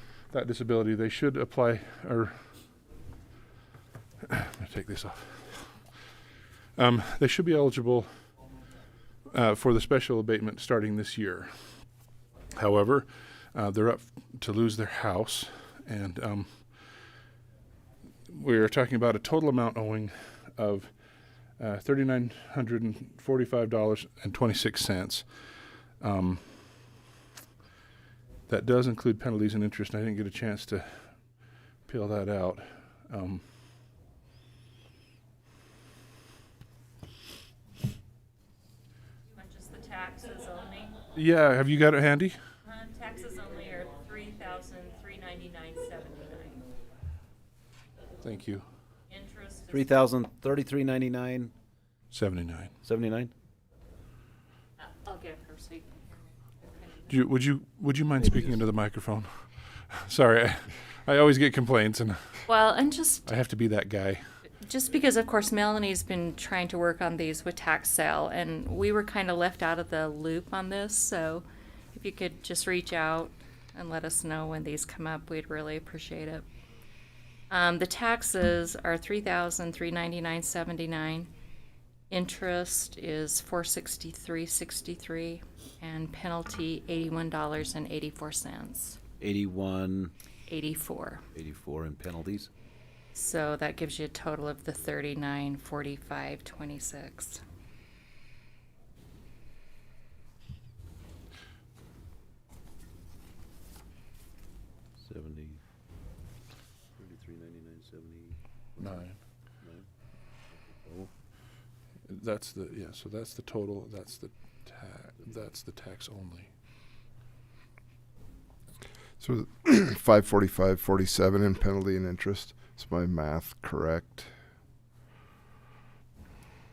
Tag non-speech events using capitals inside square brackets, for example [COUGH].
that disability, they should apply or [CLEARS THROAT] I'm gonna take this off. Um, they should be eligible uh, for the special abatement starting this year. However, uh, they're up to lose their house, and um, we are talking about a total amount owing of uh, thirty-nine hundred and forty-five dollars and twenty-six cents. Um, that does include penalties and interest. And I didn't get a chance to peel that out. Um, But just the taxes only, yeah, have you got it handy? Uh, taxes only are three thousand three ninety-nine seventy-nine. Thank you. Interest Three is thousand thirty-three ninety-nine Seventy-nine. seventy-nine. Uh, I'll get her so you can hear me. Okay. Do you, would you would you mind speaking into the microphone? [LAUGHS] Sorry, I, I always get complaints, and Well, and just, I have to be that guy. just because of course Melanie's been trying to work on these with tax sale and we were kind of left out of the loop on this, so if you could just reach out and let us know when these come up, we'd really appreciate it. Um, the taxes are three thousand three ninety-nine seventy-nine. Interest is four sixty-three sixty-three and penalty eighty-one dollars and eighty-four cents, Eighty-one, eighty-four. eighty-four in penalties. So that gives you a total of the thirty-nine, forty-five, twenty-six. Seventy. Thirty-three ninety-nine seventy. Nine. That's the yeah. So that's the total. That's the tax. That's the tax only. So [CLEARS THROAT] five forty-five, forty-seven in penalty and interest. Is my math correct?